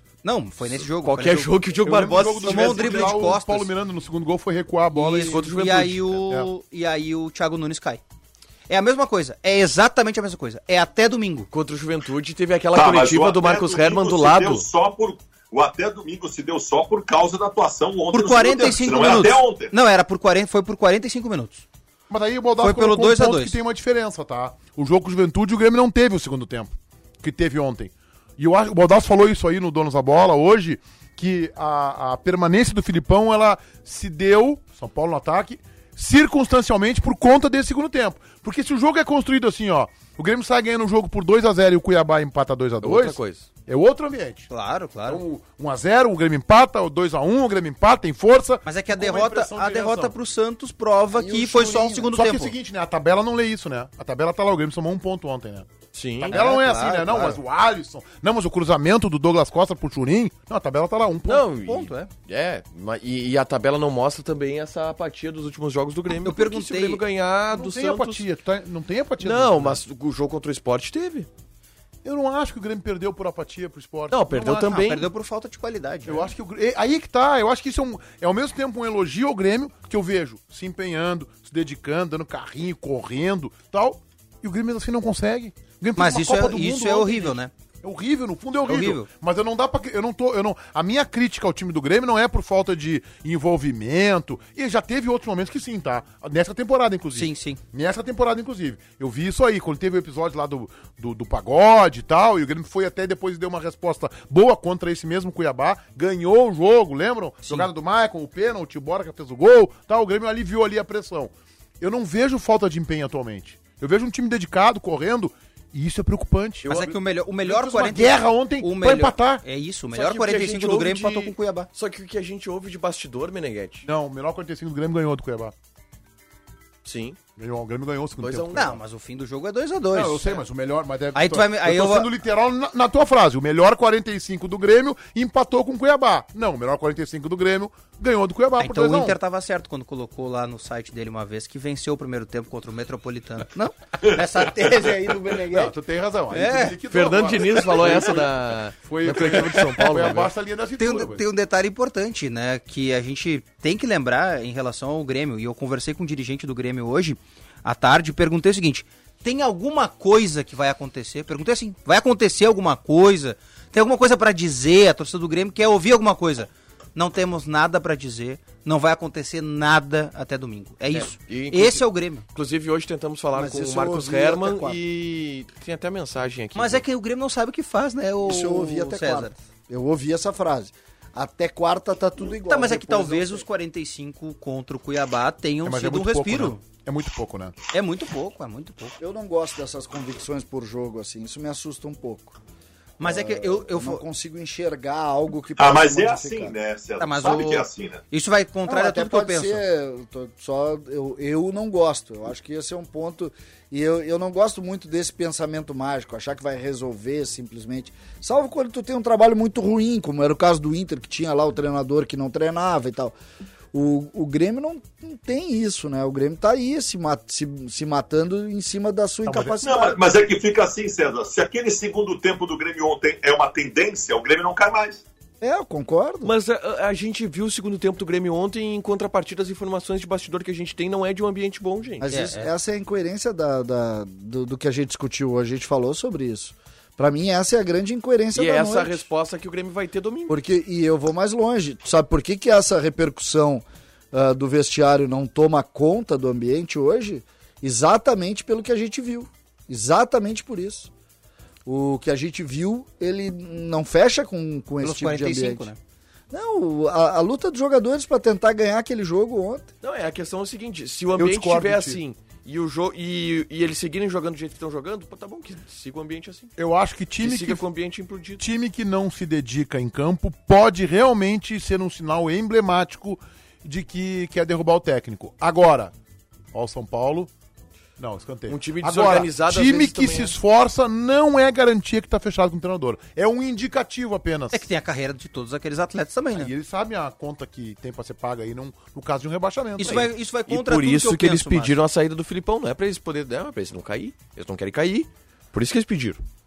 Não, foi nesse jogo. foi Qualquer nesse jogo que o Diogo Eu lembro do Barbosa jogo do tomou um Juventude drible lá, de o costas. Paulo Miranda no segundo gol foi recuar a bola Isso, e... contra o e Juventude. aí o E aí o Thiago Nunes cai. É a mesma coisa. É exatamente a mesma coisa. É até domingo. Contra o Juventude teve aquela Tá, mas o coletiva até do Marcos domingo Herman do se lado. deu só por- o até domingo se deu só por causa da atuação ontem. Por no segundo tempo, 45 senão minutos. Era até ontem. Não, era por 40, foi por 45 minutos. Mas aí o Baldassi Foi pelo colocou dois a um ponto dois. que tem uma diferença, tá? O jogo com Juventude, o Grêmio não teve o segundo tempo que teve ontem. E eu acho, o Baldassi falou isso aí no Donos da Bola hoje, que a, a permanência do Filipão, ela se deu, São Paulo no ataque, circunstancialmente por conta desse segundo tempo. Porque se o jogo é construído assim, ó, o Grêmio sai ganhando o jogo por 2 a 0 e o Cuiabá empata 2 a 2 outra coisa. É outro ambiente. Claro, claro. Então, 1x0, o Grêmio empata, o 2x1, o Grêmio empata, tem força. Mas é que a Com uma derrota, impressão de a derrota direção. pro Santos prova E que o foi só um Churinho? segundo Só tempo. que é o seguinte, né? A tabela não lê isso, né? A tabela tá lá, o Grêmio somou um ponto ontem, né? Sim. Tá A tabela não é É, assim, claro, né? Não, claro. mas o Alisson. Não, mas o cruzamento do Douglas Costa pro Churim. Não, a tabela tá lá, um ponto. Não, e- ponto, é. É, ma- e, e a tabela não mostra também essa apatia dos últimos jogos do Grêmio. Eu porque perguntei- se o Grêmio ganhar não do tem Santos. apatia. tá? Não tem apatia. Não, do- mas o jogo contra o esporte teve. Eu não acho que o Grêmio perdeu por apatia pro esporte. Não, perdeu acho. também. Ah, Perdeu por falta de qualidade. Eu né? acho que o Grê- aí que tá, eu acho que isso é, um, é ao mesmo tempo um elogio ao Grêmio, que eu vejo se empenhando, se dedicando, dando carrinho, correndo, tal, e o Grêmio assim não consegue. O Grêmio fez Mas uma isso é, Copa do isso Mundo é ontem, horrível, né? É horrível, no fundo é horrível. horrível. Mas eu não dá para eu não tô, eu não, a minha crítica ao time do Grêmio não é por falta de envolvimento, e já teve outros momentos que sim, tá? Nessa temporada inclusive. Sim, sim. Nessa temporada inclusive. Eu vi isso aí quando teve o episódio lá do, do, do pagode e tal, e o Grêmio foi até depois e deu uma resposta boa contra esse mesmo Cuiabá, ganhou o jogo, lembram? Jogada do Maicon, o pênalti, o Borja fez o gol, tal, o Grêmio aliviou ali a pressão. Eu não vejo falta de empenho atualmente. Eu vejo um time dedicado, correndo, e isso é preocupante. Mas Eu- é que o melhor, o melhor fez uma guerra ontem o pra melhor, empatar. É isso, o Só melhor que o que a 45 gente do ouve Grêmio de- empatou com o Cuiabá. Só que o que a gente ouve de bastidor, Meneghete. Não, o melhor 45 do Grêmio ganhou do Cuiabá. Sim. Ganhou, o Grêmio ganhou o segundo Dois a tempo. um. Não, mas o fim do jogo é 2x2. Não, eu sei, mas o melhor. Mas é- Aí tu vai me- aí eu tô eu vou- sendo literal na, na tua frase. O melhor 45 do Grêmio empatou com o Cuiabá. Não, o melhor 45 do Grêmio ganhou do Cuiabá Ah, tá por então 2 o a 1. Inter tava certo quando colocou lá no site dele uma vez que venceu o primeiro tempo contra o Metropolitano. Não? Essa tese aí do Não, Beneguete. tu tem razão. Aí É, tu liquidou Fernando agora. Diniz falou essa da, Foi- da coletiva de São Paulo. Foi né, abaixo da linha da Tem tá cintura. um, velho. tem um detalhe importante, né? Que a gente tem que lembrar em relação ao Grêmio. E eu conversei com um dirigente do Grêmio hoje à tarde e perguntei o seguinte: tem alguma coisa que vai acontecer? Perguntei assim: vai acontecer alguma coisa? Tem alguma coisa pra dizer? A torcida do Grêmio quer ouvir alguma coisa? Não temos nada pra dizer. Não vai acontecer nada até domingo. É isso. e- Esse é o Grêmio. Inclusive, hoje tentamos falar Mas com isso o eu Marcos ouvi até Herman quarta. e tem até mensagem aqui. Mas é que o Grêmio não sabe o que faz, né? O Isso eu ouvi até César. quarta. Eu ouvi essa frase. Até quarta tá tudo igual. Tá, mas é que Depois talvez eu- os 45 contra o Cuiabá tenham É, mas é sido um muito respiro. pouco. Né? É muito pouco, né? É muito pouco, é muito pouco. Eu não gosto dessas convicções por jogo, assim. Isso me assusta um pouco. Mas é que eu, eu não consigo enxergar algo que Ah, mas possa é modificar. assim, né, César? Tá, mas Sabe o- que é assim, né? Isso vai contrário Não, a até tudo que eu pode penso. ser, um eu tô- só eu, eu não gosto. Eu acho que esse é um ponto. E eu, eu não gosto muito desse pensamento mágico, achar que vai resolver simplesmente. Salvo quando tu tem um trabalho muito ruim, como era o caso do Inter, que tinha lá o treinador que não treinava e tal. O, o Grêmio não, não tem isso, né? O Grêmio tá aí se, ma- se, se matando em cima da sua incapacidade. Não, mas, mas é que fica assim, César. Se aquele segundo tempo do Grêmio ontem é uma tendência, o Grêmio não cai mais. É, eu concordo. Mas a- a, a gente viu o segundo tempo do Grêmio ontem, em contrapartida, as informações de bastidor que a gente tem não é de um ambiente bom, gente. Mas isso- essa é a incoerência da, da- do, do que a gente discutiu hoje. A gente falou sobre isso. Pra mim, essa é a grande incoerência E da é essa a noite. resposta que o Grêmio vai ter domingo. Porque, e eu vou mais longe. Tu Sabe por que, que essa repercussão ah, do vestiário não toma conta do ambiente hoje? Exatamente pelo que a gente viu. Exatamente por isso. O que a gente viu, ele não fecha com, com esse Pelos tipo de 45, ambiente. né? Não, a, a luta dos jogadores pra tentar ganhar aquele jogo ontem. Não, é a questão é o seguinte: se o ambiente discordo estiver de ti. assim e, o jo e, e eles seguirem jogando do jeito que estão jogando, pô, tá bom que siga o ambiente assim. Eu acho que time que siga que- com o ambiente implodido. Time que não se dedica em campo pode realmente ser um sinal emblemático de que quer derrubar o técnico. Agora, ó o São Paulo. Não, escanteio. Um time Agora, desorganizado, às time vezes, que também se é. esforça não é garantia que tá fechado com o treinador. É um indicativo apenas. É que tem a carreira de todos aqueles atletas também, né? E eles sabem a conta que tem pra ser paga aí num- no caso de um rebaixamento. Isso Aí. vai, isso vai E é contra por tudo isso que, eu eles penso, Márcio. pediram a saída do Filipão, não é pra eles poderem, não, é pra eles não cair. Eles não querem cair. Por isso que eles pediram.